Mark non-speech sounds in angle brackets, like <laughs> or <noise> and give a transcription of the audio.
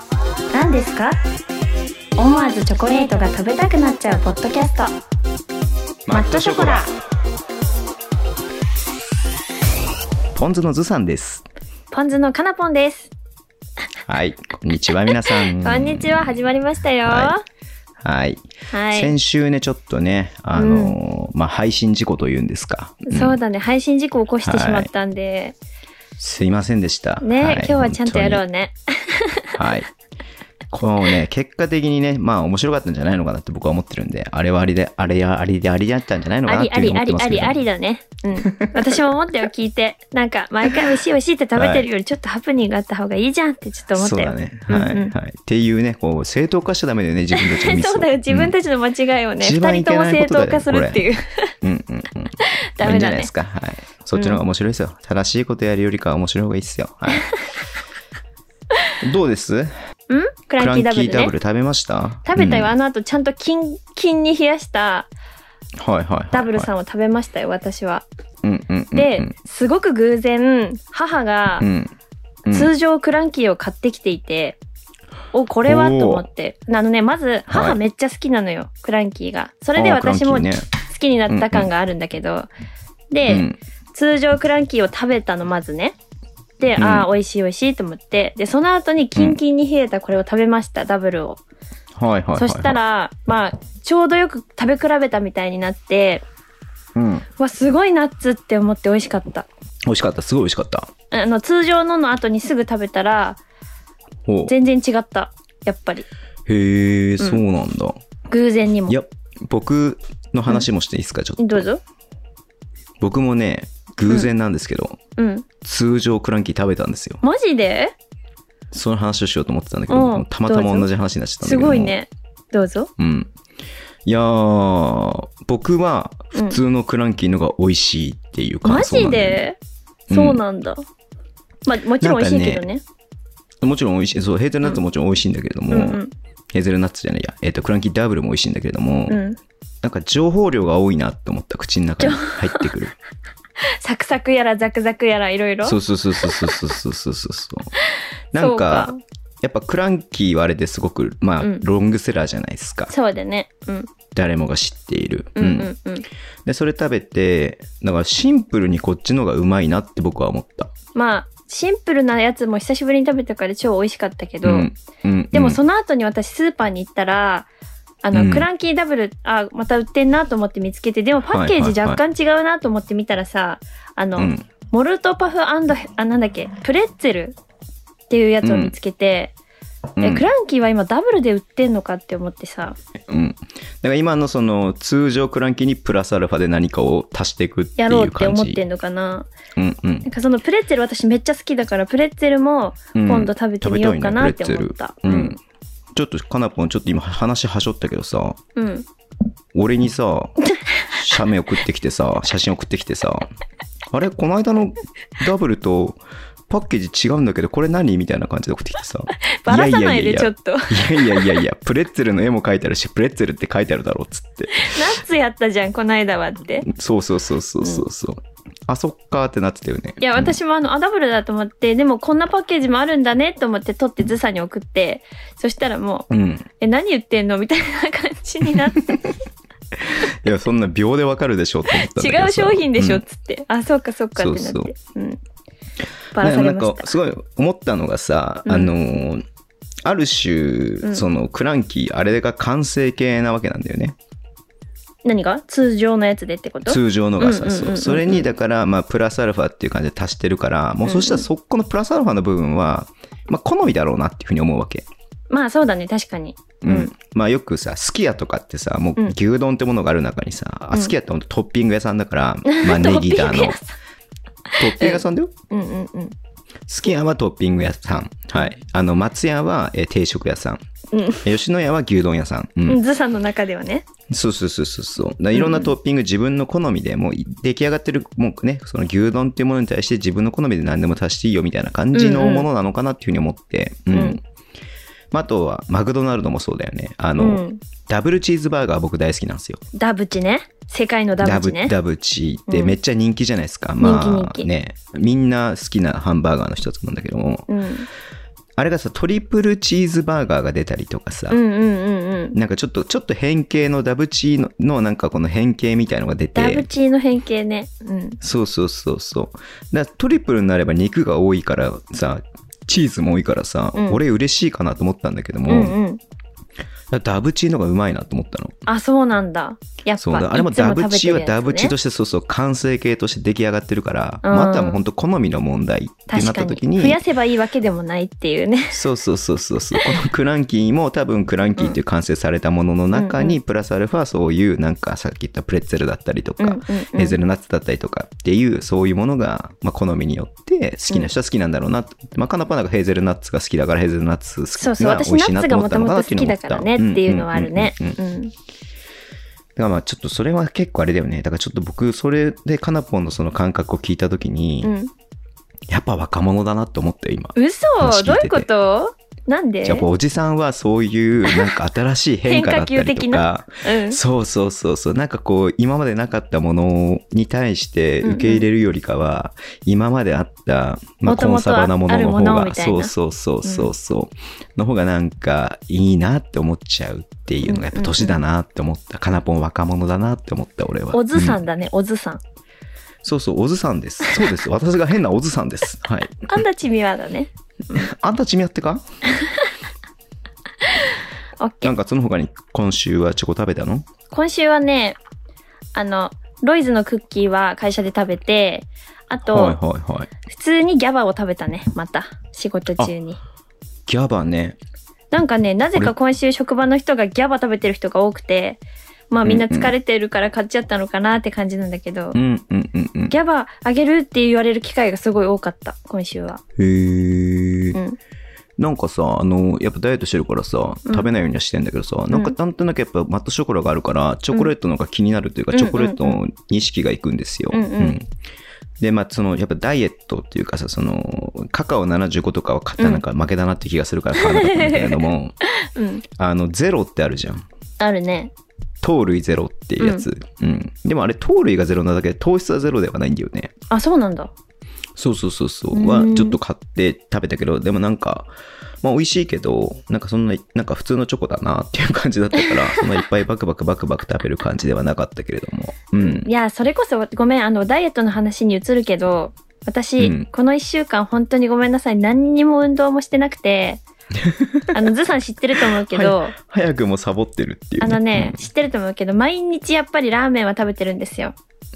何ですか思わずチョコレートが食べたくなっちゃうポッドキャストマットショコラポン酢のずさんです。ポン酢のかなぽんですはい。こんにちは、皆さん。こんにちは始まりましたよはははい。い、先週ね、ちょっとね、あのーまあ、配信事故というんですか。うんそうだね配信事故を起こしてしまったんで、すいませんでした。ね、い今日はちゃんとやろうねはい。このね、結果的にね、まあ面白かったんじゃないのかなって僕は思ってるんで、あれはあれで、あれやあれであれやったんじゃないのかあなってりいあうふうにり思あってまりすあけど。りありだね。うん。 <laughs> 私も思ったよ、聞いて。なんか、毎回美味しい美味しいって食べてるより、ちょっとハプニングがあった方がいいじゃんってちょっと思っそたうよ。だね。はい、うんうんはい。っていうね、こう、正当化しちゃダメだよね、自分たちのミスを。そうだよ、自分たちの間違いをね、うん二、人とも正当化するっていう。うん、うんうんうん。ダいいメんじゃないだねで。すか。はい。そっちの方が面白いですよ。正しいことやるよりかは面白い方がいいですよ。はい。 <laughs> どうですうんククラランンキキーーダブルダねブ。ル食べました食べたよ、うんあの後ちゃんとキンキンに冷やしたはいはいはいはい。ダブルさんを食べましたよ、私は。うん。うんうんうん。で、すごく偶然、母がうん、うん。通常クランキーを買ってきていて、お、これはと思って。あのね、まず母めっちゃ好きなのよ、クランキーが。それであークラン私キもー好ねきになった感があるんだけど。で、うん通常クランキーを食べたのまずね。で、うんああ、美味しい美味しいと思って。で、その後にキンキンに冷えたこれを食べました、ダブルを。はいはいはいはい。そした、ら、まあ、ちょうどよく食べ比べたみたいになって、うん。うわ、すごいナッツって思って美味しかった。美味しかった。すごい美味しかった。あの、通常のの後にすぐ食べたら、おう全然違った。やっぱり。へえ、そうなんだ。偶然にもい。や、僕の話もしていいですか、ちょっと。どうぞ。僕もね、偶然なんですけど、うん。通常クランキー食べたんですよ。マジでその話をしようと思ってたんだけうんど、たまたどうまぞ同じ話になっちゃったんだけすど。ごい。ね。どうぞ。うん。いやー、僕はうん普通のクランキーのが美味しいっていうマ感想なジんだよねでそうなんだ。まあ、もちろん美味しいけどね。もちろん美味しい。そう、ヘーゼルナッツももちろん美味しいんだけれどうも、んうん。ヘーゼルナッツじゃないや、えっ、と、クランキーダブルも美味しいんだけれども、うん。なんか情報量が多いなって思った口の中に入って <laughs> くる。サクサクやらザクザクやらいろいろ。そうそうそうそうそうそうそう <laughs> そうそう。なんかそ、うやっぱクランキーはあれですごく、まあ、うんロングセラーじゃないですか。そうだね。うん。誰もが知っている。うんうんうん。で、それ食べて、だからシンプルにこっちのがうまいなって僕は思った。まあ、シンプルなやつも久しぶりに食べたから超美味しかったけど、ん。うん、でもうその後に私スーパーに行ったら、あの、うんクランキーダブル、あ、また売ってんなと思って見つけて、でもパッケーはいジはいは若い干違うなと思って見たらさ、あの、んうん。モルトパフあ、なんだっけ、プレッツェルっていうやつを見つけて、うんえ、クランキーは今ダブルで売ってんのかって思ってさ、うん。だから今のその通常クランキーにプラスアルファで何かを足していくっていやう感じ。ろうって思ってんのかな。うんうんなん。かそのプレッツェル私めっちゃ好きだからプレッツェルも今度食べてみようかなって思った。うん。ちょっとかなぽんちょっと今話はしょったけどさうん。うん。俺にさ写メ送ってきてさ写真送ってきてさあれこの間のダブルとパッケージ違うんだけどこれ何みたいな感じで送ってきてさばらさないでちょっっと。 <laughs> ナといやいやいやいやプレッツェルの絵も書いてあるしプレッツェルって書いてあるだろうっつってッツやったじゃん、こないだはって。そうそうそうそうそうそう、あそっかーってなってたよねいや、私もあの、アダブルだと思って、でもこんなパッケージもあるんだねと思って取ってズサに送って、そしたらもう、うん、うんえ、何言ってんのみたいな感じになって、いやそんな秒でわかるでしょって思ったんだけど違うさ商品でしょうっんつって、あ、そうかそうかってなって。そうそううん。ばらされまなしんたか。すごい思ったのがさ、うんあのーあるう種んそのクランキーあれが完成形なわけなんだよね、何が通常のやつでってこと通常のがうんうさんうんうんそうそれにだからまあプラスアルファっていう感じで足してるからもうそしたらそこのプラスアルファの部分は、まあ、好みだろうなっていうふうに思うわけ、まあそうだね、確かに。うんうんまあよくさすき家とかってさもううん牛丼ってものがある中にさ、うあんすき家ってほんとトッピング屋さんだ <laughs> から、まあネギだのトトッピング屋ッピング屋さんだようんうんうん。すき家はトッピング屋さん。はい。あの、松屋は、えー定食屋さん。うん吉野家は牛丼屋さん。うん。うんズサの中ではね。そうそうそうそうそう。だからいろんなトッピング、自分の好みでもう出来上がってる、もうね、その牛丼っていうものに対して自分の好みで何でも足していいよみたいな感じのうんうんものなのかなっていうふうに思って。うん。うんまあ、あとは、マクドナルドもそうだよね。あの、うんダブルチーズバーガー僕大好きなんですよ。ダブチね。世界のダブチね。ダブチってめっちゃ人気じゃないですか。んまあ人気人気ね、みんな好きなハンバーガーの一つなんだけども、うん。あれがさ、トリプルチーズバーガーが出たりとかさ、うんうんうんうん。なんかちょっと、ちょっと変形のダブチーののなんかこの変形みたいのが出ダブて、チーの変形ね。うん。そうそうそうそう。だからトリプルになれば肉が多いからさ、チーズも多いからさ、うん俺嬉しいかなと思ったんだけどうも、んうん。ダブチーのがうまいなと思ったの。あ、そうなんだ。やっそうぱ。だあれもいつダブチーはダブチーとししてそうそう完成形として出来上がってるから、うんまあ、あとはもう本当好みの問題ってなった時に増やせばいいわけでもないっていうね。そうそうそうそうそうこのクランキーも多分クランキーっていう完成されたものの中に、プラスアルファそういうなんかさっき言ったプレッツェルだったりとか、うんうんうんヘーゼルナッツだったりとかっていうそういうものが、まあ、好みによって好きな人は好きなんだろうなと、まあ、カナパナがヘーゼルナッツが好きだからヘーゼルナッツそう好きそう。が美私、味ナしいッなツとが思っもたとのもかなと好っていうのを思きだっかたらねっていうのはあるね。うんうんうんうんうん。だからまあちょっとそれは結構あれだよね。だからちょっと僕それでカナポンのその感覚を聞いた時に、うん。やっぱ若者だなと思って今。嘘話聞いててどういうことなんでじゃあやっぱおじさんはそういうなんか新しい変化だった変化球りと的なか、う <laughs> ん。そうそうそうそうなんかこう今までなかったものに対して受け入れるよりかは、今まであった、まあ、元コン々サバなものの方あるものみがたいそなうそうそうそうそう、の方がなんかいいなって思っちゃうっていうのがやっぱ年だなって思った、かなぽん若者だなって思った俺はおずさうんだね、おずさん。そうそうおずさんですそう <laughs> です私が変なおずさんですはいあんたちみわだね。あんたちみやってかオッケなー。んかその他に今週はチョコ食べたの今週はね、あの、ロイズのクッキーは会社で食べて、あと、はいはいはい普通にギャバを食べたね、また。仕事中に。ギャバねなんかね、なぜか今週職場の人がギャバ食べてる人が多くて、まあみんな疲れてるから買っちゃったのかなって感じなんだけど、うんうんうんうんギャバあげるって言われる機会がすごい多かった、今週は。へーうん。なんかさあのやっぱダイエットしてるからさうん食べないようにはしてんだけどさ、んなんかなんとなくやっぱマットショコラがあるからチョコレートの方が気になるというか、うんチョコレートに意識がいくんですよ、うんうんでまあそのやっぱダイエットっていうかさそのカカオ75とかは買ったらなんか負けだなって気がするから買わなかったんだけれども、 <laughs> うん。あのゼロってあるじゃんあるね。糖類ゼロっていうやつ、うんでもあれ糖類がゼロなだけで糖質はゼロではないんだよねあ、そうなんだ。そうそうそうそううんはちょっと買って食べたけどでもなんかまあ美味しいけどなんかそんななんか普通のチョコだなっていう感じだったから <laughs> そんないっぱいバクバクバクバク食べる感じではなかったけれどもうんいや、それこそごめん、あの、ダイエットの話に移るけど、私、うんこの一週間本当にごめんなさい、何にも運動もしてなく <laughs> て、あの、ズさん知ってると思うけど、早くもサボってるっていう、あのね、知ってると思うけど、毎日やっぱりラーメンは食べてるんですよ。